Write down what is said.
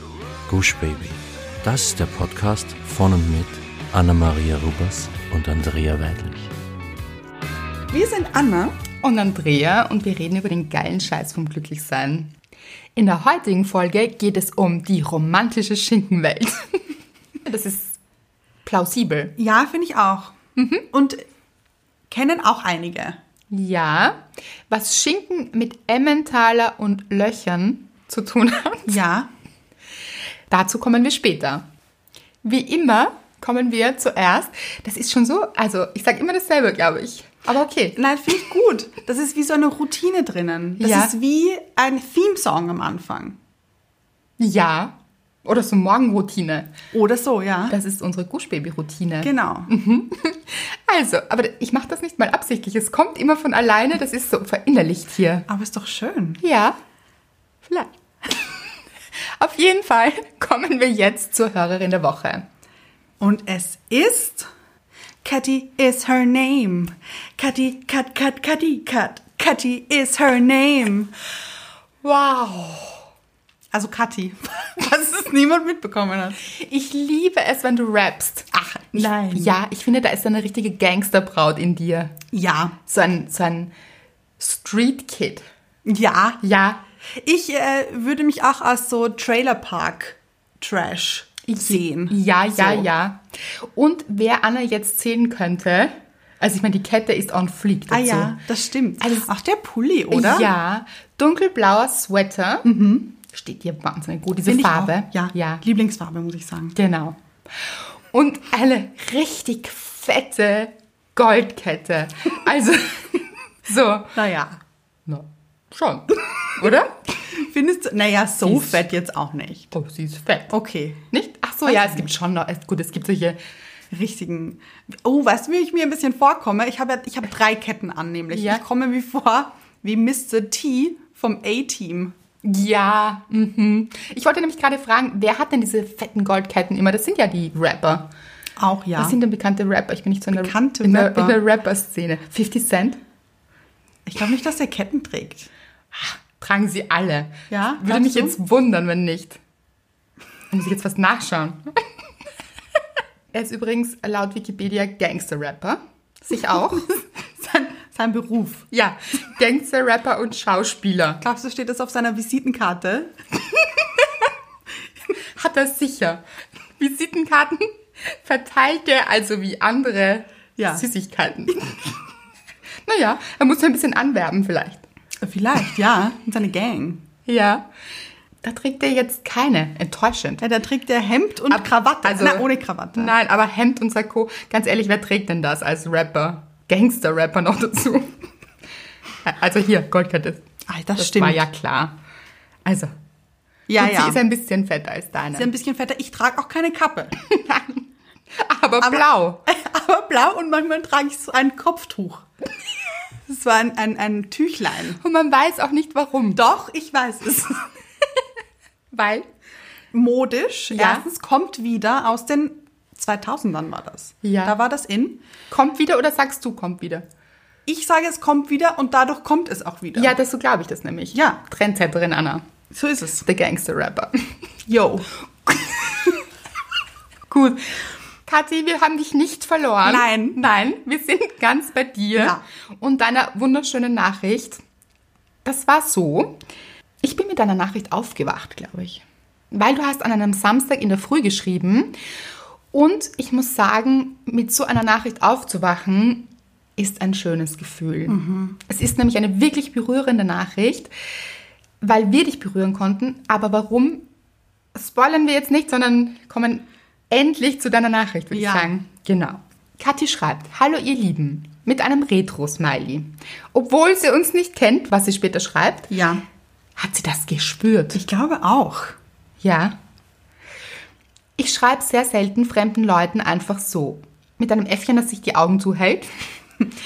Gush Baby. Das ist der Podcast von und mit Anna-Maria Rubers und Andrea Weidlich. Wir sind Anna. Und Andrea und wir reden über den geilen Scheiß vom Glücklichsein. In der heutigen Folge geht es um die romantische Schinkenwelt. Das ist plausibel. Ja, finde ich auch. Und kennen auch einige. Ja, was Schinken mit Emmentaler und Löchern zu tun hat, Ja. Dazu kommen wir später. Wie immer kommen wir zuerst. Das ist schon so, also ich sage immer dasselbe, glaube ich. Aber okay. Nein, finde ich gut. Das ist wie so eine Routine drinnen. Das Ja. ist wie ein Theme-Song am Anfang. Ja. Oder so Morgenroutine. Oder so, ja. Das ist unsere Guschbaby-Routine. genau. Also, aber ich mache das nicht mal absichtlich. Es kommt immer von alleine. Das ist so verinnerlicht hier. Aber ist doch schön. Ja, vielleicht. Auf jeden Fall kommen wir jetzt zur Hörerin der Woche. Und es ist. Catty is her name. Catty, cut, cut, Catty, cut. Catty is her name. Wow. Also Catty. Dass es niemand mitbekommen hat. Ich liebe es, wenn du rappst. Ach, ich, Nein. Ja, ich finde, da ist eine richtige Gangsterbraut in dir. Ja. So ein, so ein Street Kid. Ja. Ja, Ich äh, würde mich auch als so Trailer Park Trash sehen. ja, ja, So. ja. Und wer Anna jetzt sehen könnte, also ich meine, die Kette ist on fleek Ah dazu. ja, das stimmt. Also- auch der Pulli, oder? Mhm. Ja, dunkelblauer Sweater. Steht dir wahnsinnig gut, diese Finde ich Farbe. Auch. Ja. ja. Lieblingsfarbe, muss ich sagen. Genau. Und eine richtig fette Goldkette. Also, so. Naja. Na, schon. Oder? Findest du, naja, so Ist- fett jetzt auch nicht. Oh, sie ist fett. Okay. Nicht? Ach so, ja, es gibt schon noch. es- Gut, es gibt solche. Richtigen. Oh, weißt du, wie ich mir ein bisschen vorkomme? Ich habe, ja- ich habe drei Ketten an, nämlich. Ja. Ich komme mir vor wie Mr. T vom A-Team. Ja, mhm. Ich wollte nämlich gerade fragen, wer hat denn diese fetten Goldketten immer? Das sind ja die Rapper. Auch ja. Das sind dann bekannte Rapper. Ich bin nicht so in der, Bekannte in der, Rapper. in der Rapper-Szene. 50 Cent? ich glaube nicht, dass er Ketten trägt. Tragen sie alle. Ja, Würde mich glaubst du? jetzt wundern, wenn nicht. Da muss ich jetzt was nachschauen. er ist übrigens laut Wikipedia Gangster-Rapper. Sich auch. Sein, sein Beruf. ja, Gangster-Rapper und Schauspieler. Glaubst du, steht das auf seiner Visitenkarte? Hat er sicher. Visitenkarten verteilt er also wie andere Ja. Süßigkeiten. naja, er muss ein bisschen anwerben vielleicht. Vielleicht, ja. Und seine Gang. Ja. Da trägt er jetzt keine. Enttäuschend. Ja, da trägt er Hemd und Ab- Krawatte. also- Na, ohne Krawatte. Nein, aber Hemd und Sakko, ganz ehrlich, wer trägt denn das als Rapper? Gangster-Rapper noch dazu. Also hier, Goldkette. Alter, Das stimmt. war ja klar. Also, ja, und ja. sie ist ein bisschen fetter als deine. ist ein bisschen fetter. Ich trage auch keine Kappe. aber, blau. Aber blau und manchmal trage ich so ein Kopftuch. Das war ein, ein, ein Tüchlein. Und man weiß auch nicht warum. Doch, ich weiß es. Weil Modisch. Ja. Erstens kommt wieder aus den 2000ern war das. Ja. Da war das in. Kommt wieder oder sagst du, kommt wieder? Ich sage, es kommt wieder und dadurch kommt es auch wieder. Ja, das so glaube ich das nämlich. Ja. Trendsetterin Anna. So ist es. The Gangster Rapper. Yo. Gut. Kathi, wir haben dich nicht verloren. Nein. Nein, wir sind ganz bei dir Ja. und deiner wunderschönen Nachricht. Das war so. Ich bin mit deiner Nachricht aufgewacht, glaube ich. Weil du hast an einem Samstag in der Früh geschrieben. Und ich muss sagen, mit so einer Nachricht aufzuwachen, ist ein schönes Gefühl. Es ist nämlich eine wirklich berührende Nachricht, weil wir dich berühren konnten. Aber warum, spoilern wir jetzt nicht, sondern kommen endlich zu deiner Nachricht, würde Ja. ich sagen. Genau. Kathi schreibt, hallo ihr Lieben, mit einem Retro-Smiley. Obwohl sie uns nicht kennt, was sie später schreibt, Ja. hat sie das gespürt. Ich glaube auch. Ja. Ich schreibe sehr selten fremden Leuten einfach so. Mit einem Äffchen, das sich die Augen zuhält